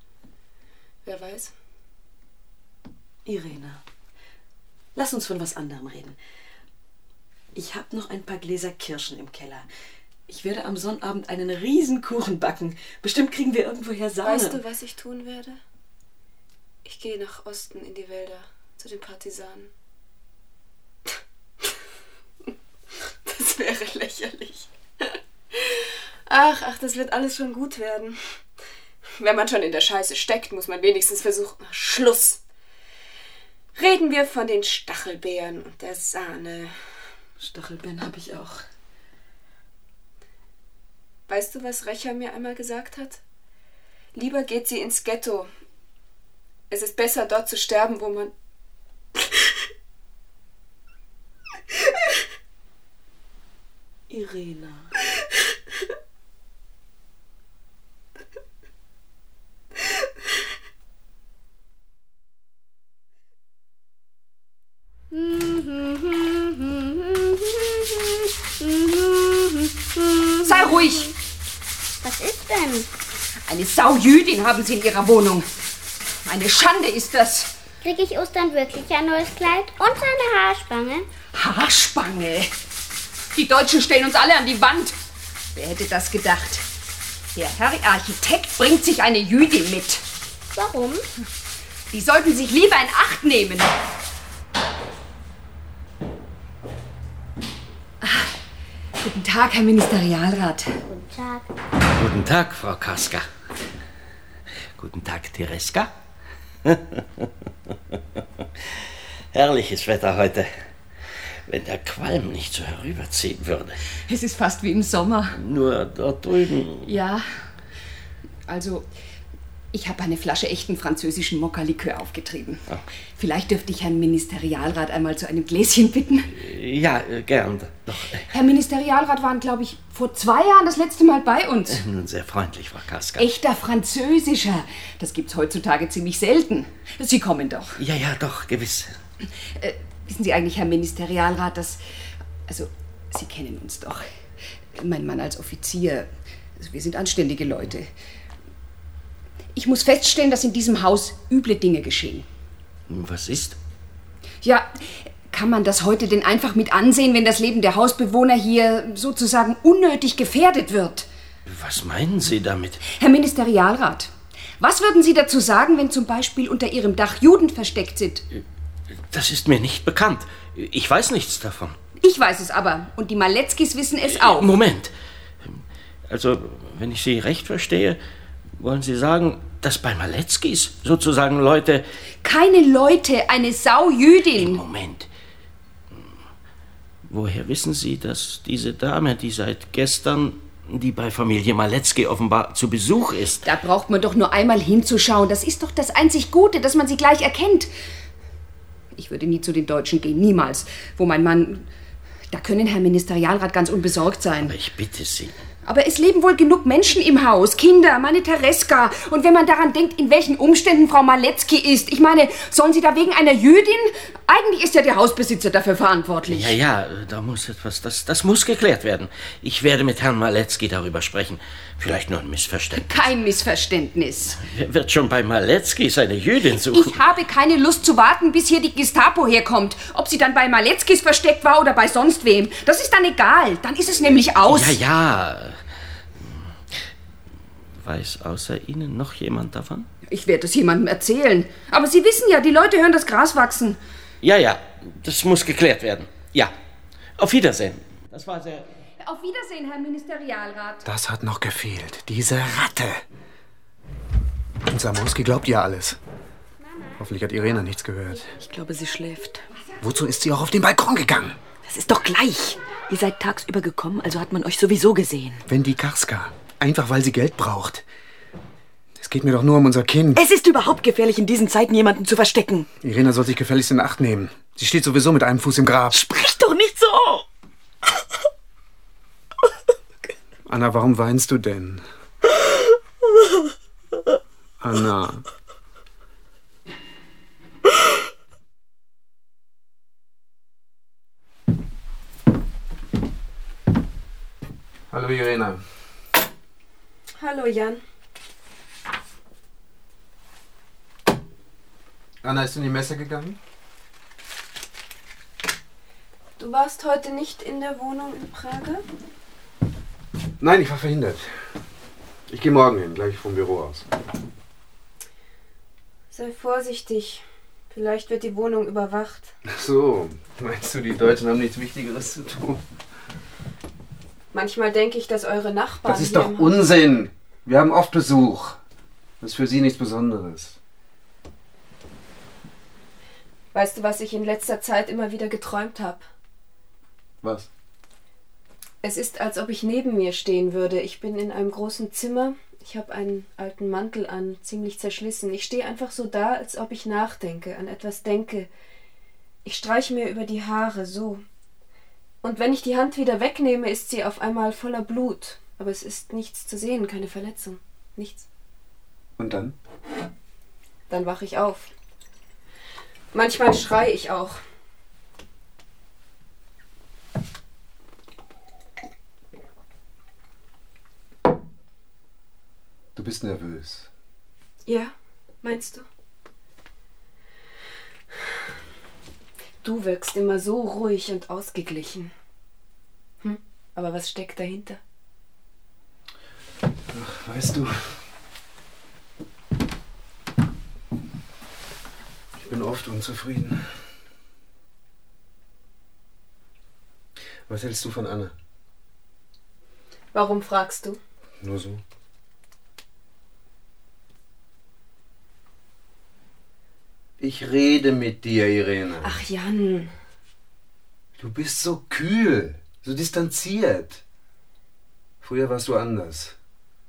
Wer weiß? Irene, lass uns von was anderem reden. Ich habe noch ein paar Gläser Kirschen im Keller. Ich werde am Sonnabend einen Riesenkuchen backen. Bestimmt kriegen wir irgendwoher Sahne. Weißt du, was ich tun werde? Ich gehe nach Osten in die Wälder, zu den Partisanen. Das wäre lächerlich. Ach, ach, das wird alles schon gut werden. Wenn man schon in der Scheiße steckt, muss man wenigstens versuchen. Ach, Schluss! Reden wir von den Stachelbeeren und der Sahne. Stachelbeeren habe ich auch. Weißt du, was Recher mir einmal gesagt hat? Lieber geht sie ins Ghetto. Es ist besser, dort zu sterben, wo man. Irene. Sei ruhig! Was ist denn? Eine Saujüdin haben sie in ihrer Wohnung. Eine Schande ist das. Kriege ich Ostern wirklich ein neues Kleid und eine Haarspange? Haarspange. Die Deutschen stellen uns alle an die Wand. Wer hätte das gedacht? Der Herr Architekt bringt sich eine Jüdin mit. Warum? Die sollten sich lieber in Acht nehmen. Ah, Guten Tag, Herr Ministerialrat. Guten Tag. Guten Tag, Frau Kaska. Guten Tag, Tereska. Herrliches Wetter heute. Wenn der Qualm nicht so herüberziehen würde. Es ist fast wie im Sommer. Nur dort drüben. Ja. Also, ich habe eine Flasche echten französischen Mokka-Likör aufgetrieben. Ah. Vielleicht dürfte ich Herrn Ministerialrat einmal zu einem Gläschen bitten. Ja, äh, gern. Doch, Herr Ministerialrat waren, glaube ich, vor zwei Jahren das letzte Mal bei uns. äh, nun sehr freundlich, Frau Kaska. Echter französischer. Das gibt's heutzutage ziemlich selten. Sie kommen doch. Ja, ja, doch, gewiss. Äh, wissen Sie eigentlich, Herr Ministerialrat, dass. Also, Sie kennen uns doch. Mein Mann als Offizier. Also, wir sind anständige Leute. Ich muss feststellen, dass in diesem Haus üble Dinge geschehen. Was ist? Ja, kann man das heute denn einfach mit ansehen, wenn das Leben der Hausbewohner hier sozusagen unnötig gefährdet wird? Was meinen Sie damit? Herr Ministerialrat, was würden Sie dazu sagen, wenn zum Beispiel unter Ihrem Dach Juden versteckt sind? Das ist mir nicht bekannt. Ich weiß nichts davon. Ich weiß es aber und die Maletzkis wissen es auch. Moment. Also, wenn ich Sie recht verstehe, wollen Sie sagen, dass bei Maletzkis sozusagen Leute. Keine Leute, eine Saujüdin. Moment. Woher wissen Sie, dass diese Dame, die seit gestern, die bei Familie Maletzki offenbar zu Besuch ist, Da braucht man doch nur einmal hinzuschauen. Das ist doch das einzig Gute, dass man sie gleich erkennt. Ich würde nie zu den Deutschen gehen, niemals. Wo mein Mann. Da können Herr Ministerialrat ganz unbesorgt sein. ich bitte Sie. Aber es leben wohl genug Menschen im Haus. Kinder, meine Tereska. Und wenn man daran denkt, in welchen Umständen Frau Maletzki ist. Ich meine, sollen sie da wegen einer Jüdin? Eigentlich ist ja der Hausbesitzer dafür verantwortlich. Ja, ja, da muss etwas, das, das muss geklärt werden. Ich werde mit Herrn Maletzki darüber sprechen. Vielleicht nur ein Missverständnis. Kein Missverständnis. Wer wird schon bei Maletzki seine Jüdin suchen? Ich habe keine Lust zu warten, bis hier die Gestapo herkommt. Ob sie dann bei Maletzkis versteckt war oder bei sonst wem. Das ist dann egal. Dann ist es nämlich aus. Ja, ja. Weiß außer Ihnen noch jemand davon? Ich werde es jemandem erzählen. Aber Sie wissen ja, die Leute hören das Gras wachsen. Ja, ja, das muss geklärt werden. Ja. Auf Wiedersehen. Das war sehr. Auf Wiedersehen, Herr Ministerialrat. Das hat noch gefehlt. Diese Ratte. Und Samowski glaubt ihr alles. Hoffentlich hat Irene nichts gehört. Ich glaube, sie schläft. Wozu ist sie auch auf den Balkon gegangen? Das ist doch gleich. Ihr seid tagsüber gekommen, also hat man euch sowieso gesehen. Wenn die Karska, einfach weil sie Geld braucht, geht mir doch nur um unser Kind. Es ist überhaupt gefährlich, in diesen Zeiten jemanden zu verstecken. Irena soll sich gefälligst in Acht nehmen. Sie steht sowieso mit einem Fuß im Grab. Sprich doch nicht so! Anna, warum weinst du denn? Anna. Hallo Irena. Hallo, Jan. Anna ist in die Messe gegangen? Du warst heute nicht in der Wohnung in Prager? Nein, ich war verhindert. Ich gehe morgen hin, gleich vom Büro aus. Sei vorsichtig. Vielleicht wird die Wohnung überwacht. Ach so, meinst du, die Deutschen haben nichts Wichtigeres zu tun? Manchmal denke ich, dass eure Nachbarn. Das ist hier doch im Haus- Unsinn. Wir haben oft Besuch. Das ist für sie nichts Besonderes. Weißt du, was ich in letzter Zeit immer wieder geträumt habe? Was? Es ist, als ob ich neben mir stehen würde. Ich bin in einem großen Zimmer. Ich habe einen alten Mantel an, ziemlich zerschlissen. Ich stehe einfach so da, als ob ich nachdenke, an etwas denke. Ich streiche mir über die Haare, so. Und wenn ich die Hand wieder wegnehme, ist sie auf einmal voller Blut. Aber es ist nichts zu sehen, keine Verletzung. Nichts. Und dann? Dann wache ich auf. Manchmal schreie ich auch. Du bist nervös. Ja, meinst du? Du wirkst immer so ruhig und ausgeglichen. Hm, aber was steckt dahinter? Weißt du. Ich bin oft unzufrieden. Was hältst du von Anna? Warum fragst du? Nur so. Ich rede mit dir, Irene. Ach Jan, Du bist so kühl, so distanziert. Früher warst du anders.